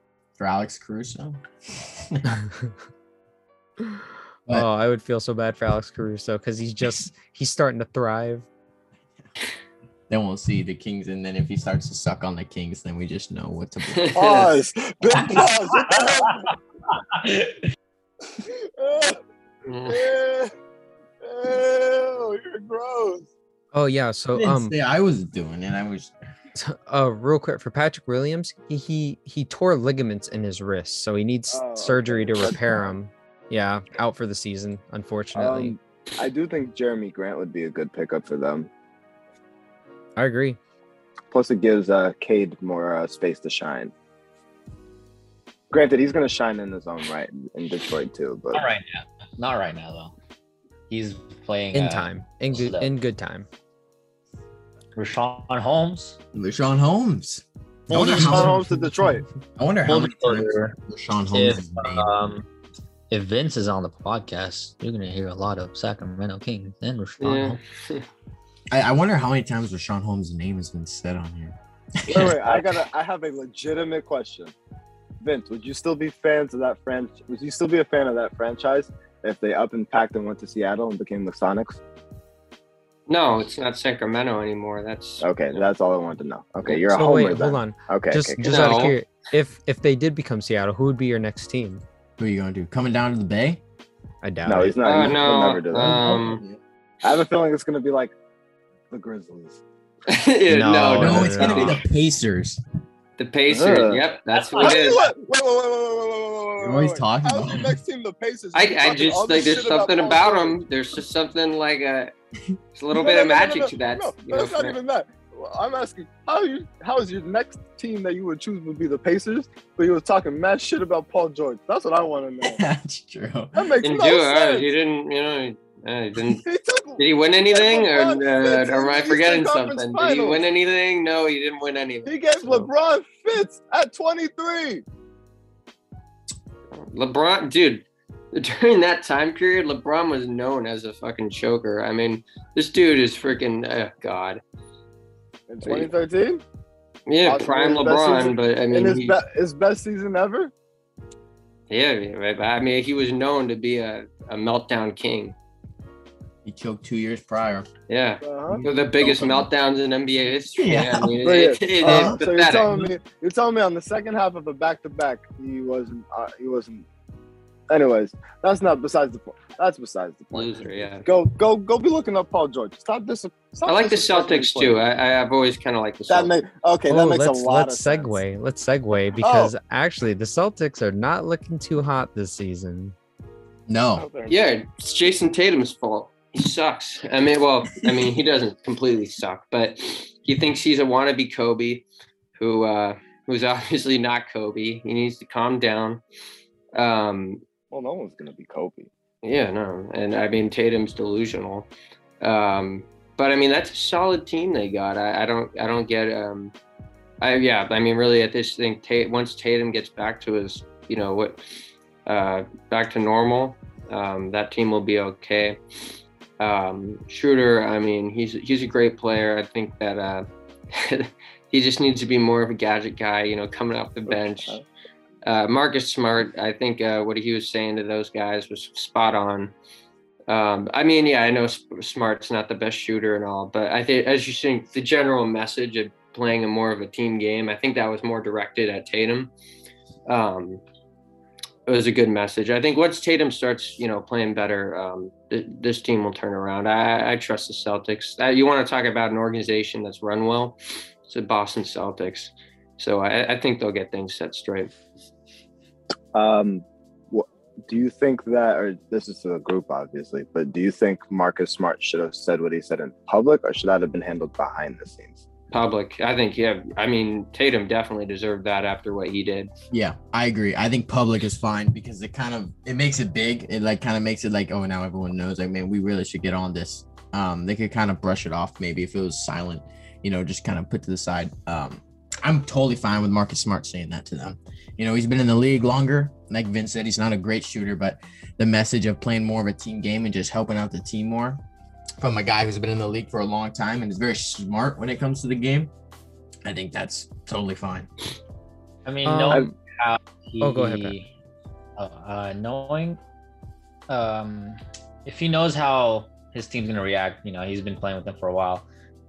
For Alex Caruso? oh, I would feel so bad for Alex Caruso because he's just he's starting to thrive. then we'll see the Kings, and then if he starts to suck on the Kings, then we just know what to believe. pause, big pause. What the hell? Mm. Eh, ew, you're gross. Oh yeah, so um, yeah, I was doing it. I was t- uh, real quick for Patrick Williams, he he he tore ligaments in his wrist, so he needs Oh, surgery okay. to repair them. Yeah, out for the season, unfortunately. Um, I do think Jeremy Grant would be a good pickup for them. I agree. Plus, it gives uh, Cade more uh, space to shine. Granted, he's going to shine in his own right in- in Detroit too, but not right now. Not right now though. He's playing In uh, time, in good, slow. in good time. Rashawn Holmes. LaShawn Holmes. I Well, wonder Rashawn how, Holmes to Detroit. I wonder how many times Holder. LaShawn Holmes if is named. um if Vince is on the podcast, you're gonna hear a lot of Sacramento Kings and Yeah. Rashawn. I, I wonder how many times LaShawn Holmes' name has been said on here. Wait, wait, I got I have a legitimate question. Vince, would you still be fans of that franchise? Would you still be a fan of that franchise if they up and packed and went to Seattle and became the Sonics? No, it's not Sacramento anymore. That's Okay, that's all I wanted to know. Okay, you're a So homer. wait, then. hold on. Okay, just okay, just out of No. curiosity, if if they did become Seattle, who would be your next team? Who are you going to do? Coming down to the Bay? I doubt no, it. he's not. Uh, he'll no, never do that. Um, I have a feeling it's going to be like the Grizzlies. Yeah, No, no, no, no, no, it's going to no. be the Pacers. The Pacers. Ugh. Yep, that's Wait, what it wait, is. wait, wait, wait, wait, wait, wait, wait, You're always wait. talking How's about the him. next team the Pacers? I, You're I talking all just this like there's shit about something Paul about George. him. There's just something like a. There's a little No, bit no, of no, no, magic no, to that. No, you no, know, it's not for- even that. Well, I'm asking how you how is your next team that you would choose would be the Pacers, but you were talking mad shit about Paul George. That's what I want to know. That's true. That makes didn't no do it. huh? sense. You didn't. You know. uh, you didn't. He took Did he win anything, or, LeBron uh, fits or am in I the forgetting Eastern Conference something? Did he Finals. win anything? No, he didn't win anything. he gave So- LeBron fits at 23. LeBron, dude, during that time period, LeBron was known as a fucking choker. I mean, this dude is freaking oh god. In 2013, Yeah, Possibly prime his best LeBron, season- but I in mean, his he- be- his best season ever. Yeah, right. I mean, he was known to be a, a meltdown king. He choked two years prior. Yeah. Uh-huh. One of the biggest meltdowns in NBA history. Yeah. I mean, Right here. it- it- it Uh, is so you're telling pathetic. me you're telling me on the second half of a back to back he wasn't uh, he wasn't. Anyways, that's not besides the point. That's besides the point. Loser, yeah. Go go go! Be looking up Paul George. Stop this. Stop I like the disrespecting Celtics these too. players. I, I- I've always kind of liked the That Celtics. make okay. oh, that makes let's a lot. let's of sense. Oh. segue. Let's segue because actually the Celtics are not looking too hot this season. Oh, No. Yeah, it's Jason Tatum's fault. He sucks. I mean, well, I mean, he doesn't completely suck, but he thinks he's a wannabe Kobe, who uh, who's obviously not Kobe. He needs to calm down. Um, Well, no one's gonna be Kobe. yeah, no, and I mean Tatum's delusional. Um, but I mean that's a solid team they got. I, I don't I don't get um I yeah, I mean really at this thing Tate, once Tatum gets back to his, you know, what uh back to normal, um that team will be okay. Um Shooter, I mean, he's he's a great player. I think that uh he just needs to be more of a gadget guy, you know, coming off the bench. Uh, Marcus Smart, I think uh, what he was saying to those guys was spot on. Um, I mean, yeah, I know S- Smart's not the best shooter and all, but I think, as you think, the general message of playing a more of a team game, I think that was more directed at Tatum. Um, it was a good message. I think once Tatum starts, you know, playing better, um, th- this team will turn around. I, I trust the Celtics. Uh, you want to talk about an organization that's run well? It's the Boston Celtics. So I, I think they'll get things set straight. Um, wha do you think that, or this is to the group, obviously, but do you think Marcus Smart should have said what he said in public, or should that have been handled behind the scenes? public. I think yeah. I mean, Tatum definitely deserved that after what he did. Yeah, I agree. I think public is fine because it kind of it makes it big. It like kind of makes it like, oh, now everyone knows. Like, man, we really should get on this. Um, they could kind of brush it off maybe if it was silent, you know, just kind of put to the side. Um, I'm totally fine with Marcus Smart saying that to them. You know, he's been in the league longer. Like Vince said, he's not a great shooter, but the message of playing more of a team game and just helping out the team more from a guy who's been in the league for a long time and is very smart when it comes to the game, I think that's totally fine. I mean, Um, knowing how he, oh, go ahead, Pat. uh, uh, knowing, um, if he knows how his team's gonna react, you know, he's been playing with them for a while.